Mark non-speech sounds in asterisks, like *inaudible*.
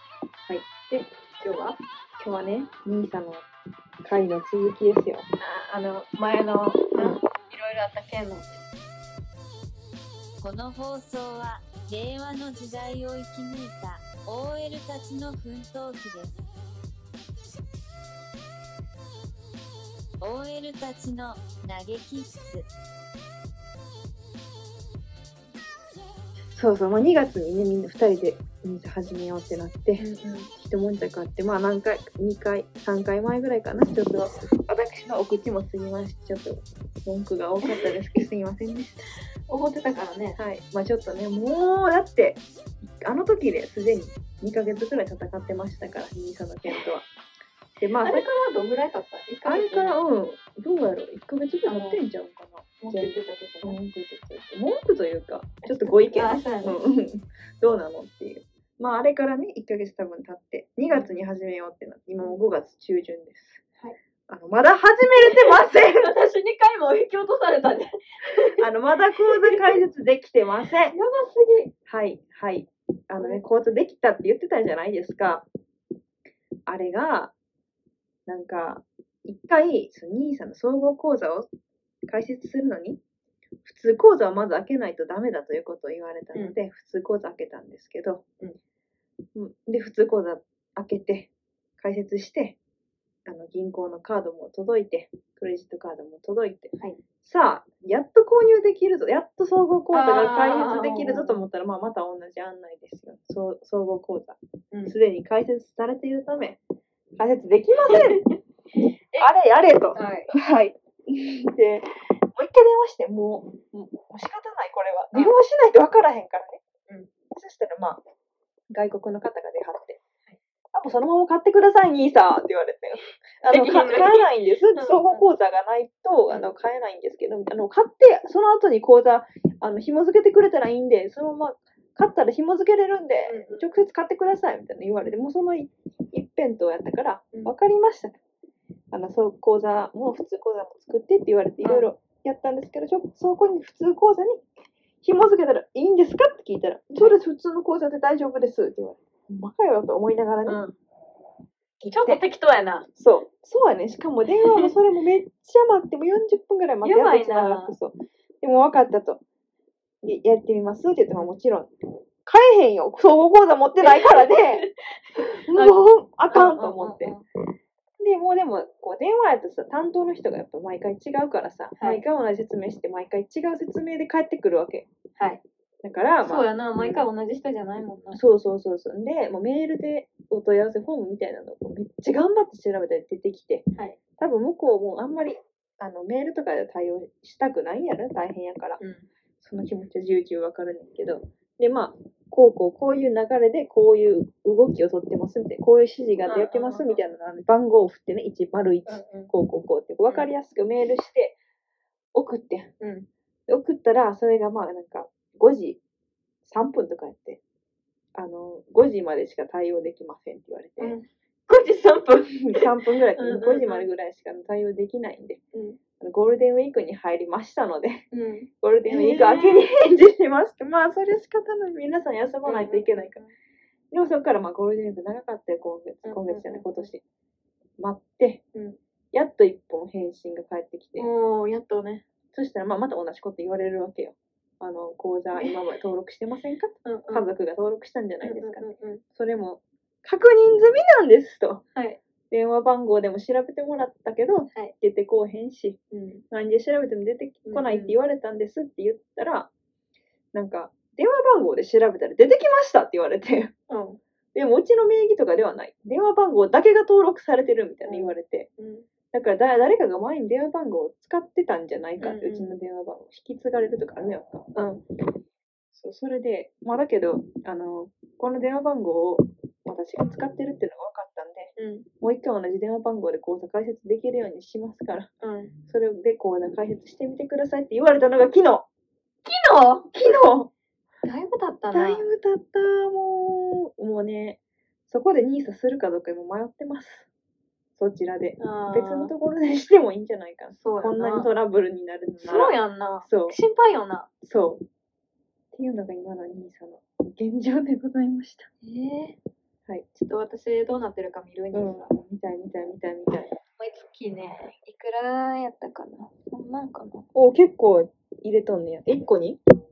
はい。で、今日は今日はね、兄さんの会の続きですよ。ああの、前の、いんろいろあった件の。この放送は令和の時代を生き抜いた OL たちの奮闘記です OL たちの嘆き室そうそう、まあ、2月にね、みんな2人でお店始めようってなって、一悶着あって、まあ何回、2回、3回前ぐらいかな、ちょっと、私のお口も過ぎまして、ちょっと文句が多かったで *laughs* すけど、すみませんでし怒ってたからね。た。はい。まあちょっとね、もう、だって、あの時ですでに2ヶ月ぐらい戦ってましたから、兄さんの件とは。で、まあ、あされからどんぐらい経った一ヶあ月れから、うん、どうやろう、1ヶ月ぐらい経ってんじゃんかな。文句言ってたけどね。文句文句というか、ちょっとご意見。あそうやねうんうんどうなのっていう。まあ、あれからね、1ヶ月多分経って、2月に始めようってなって、今もう5月中旬です。はいあの、まだ始めれてま *laughs* せん私2回も引き落とされたね。あの、まだ講座解説できてませんやばすぎ。はい、はい。あのね、講座できたって言ってたじゃないですか。あれが、なんか、一回、その兄さんの総合講座を解説するのに、普通講座をまず開けないとダメだということを言われたので、普通講座開けたんですけど、うんうんで、普通講座開けて、解説して、あの、銀行のカードも届いて、クレジットカードも届いて、はいさあ、やっと購入できるぞ、やっと総合講座が解説できるあぞーと思ったら、まあ、また同じ案内ですよ。そう総合講座。うんすでに解説されているため、解説できません *laughs* あれやれと。はい。はい。で、もう一回電話して、もう、もう仕方ない、これは。電話しないと分からへんからね。うんそしたら、まあ、外国の方が出張って、あ、もうそのまま買ってください、兄さんって言わ *laughs* れて。あの、できへんかのに買えないんですん。総合講座がないと、あの、買えないんですけど、あの、買って、その後に講座、あの、紐付けてくれたらいいんで、そのまま、買ったら紐付けれるんで、直接買ってくださいみたいな言われて、もうその一辺倒やったからう、んわかりました。あの、そう、講座も普通講座も作ってって言われて、いろいろやったんですけど、ちょそこに普通講座に紐付けたらいいんですかって聞いたら、そうです、普通の講座で大丈夫ですって言われて、バカよと思いながらね、うん。ちょっと適当やな。そう、そうやね、しかも電話もそれもめっちゃ待って、もう40分ぐらい待って、やばいなっと繋がってそう。でも分かったと。でやってみますって言っても、もちろん、買えへんよ、総合講座持ってないから *laughs* ね。もう、あかんと思ってうん。うんで、もうでも、こう電話やとさ、担当の人がやっぱ毎回違うからさ、はい毎回同じ説明して、毎回違う説明で帰ってくるわけ。はい。だから、うんまあそうやな。毎回同じ人じゃないもんな。そうそうそうそう。で、もうメールでお問い合わせフォームみたいなのをこうめっちゃ頑張って調べたら出てきて、はい多分向こうもあんまりあのメールとかで対応したくないんやろ、大変やから。うん。その気持ちは重々わかるねんだけど。で、まあ、こうこう、こういう流れで、こういう動きを取ってますみたいな、こういう指示が出てますみたいなのあの番号を振ってね、101、うんこうこうこうって、わかりやすくメールして、送ってん。うん。うん。で送ったら、それがまあなんか5時3分とかやって、あの、5時までしか対応できませんって言われて、うん5時3分。 *laughs* 3分ぐらい、うんうんうん5時までぐらいしか対応できないんで、うん。あのゴールデンウィークに入りましたので、 *laughs* うん。ゴールデンウィーク明けに返事しますって、 *laughs* まあそれは仕方ない。皆さん休まないといけないから。ら。でもそこからまあゴールデンウィーク長かったよ、今月。うんうん今うん月じゃない、今年。待って、うんやっと1本返信が返ってきて、もう、やっとね。そしたらまあまた同じこと言われるわけよ。あの、講座今まで登録してませんかうんうん。家族が登録したんじゃないですか、うんうんうんうんそれも確認済みなんですとはい。電話番号でも調べてもらったけど、はい出てこうへんしうん。何で調べても出てこないって言われたんですって言ったら、なんか電話番号で調べたら出てきましたって言われてうん。でもうちの名義とかではない電話番号だけが登録されてるみたいな言われて、うん。だからだ誰かが前に電話番号を使ってたんじゃないかっうて、んううんちの電話番号引き継がれるとかあるやんかうん。そう、それで、まあだけど、あの、この電話番号を私が使ってるっていうのが分かったんで、うん。もう一回同じ電話番号で講座解説できるようにしますから、うん。それで講座解説してみてくださいって言われたのが昨日昨日昨日だいぶ経ったな。だいぶ経った、もう。もうね、そこで NISA するかどうか今迷ってます。そちらで。あー別のところでしてもいいんじゃないかな。そうやな。こんなにトラブルになるのなら。そうやんな。そう心配よな。そう。っていうのが今の兄さんの現状でございました。ええはい。ちょっと私どうなってるか見るにうさ、ん毎。見たい見たい見たい見たい。月ね、いくらやったかな ?3 万かなお、結構入れとんねや。1個に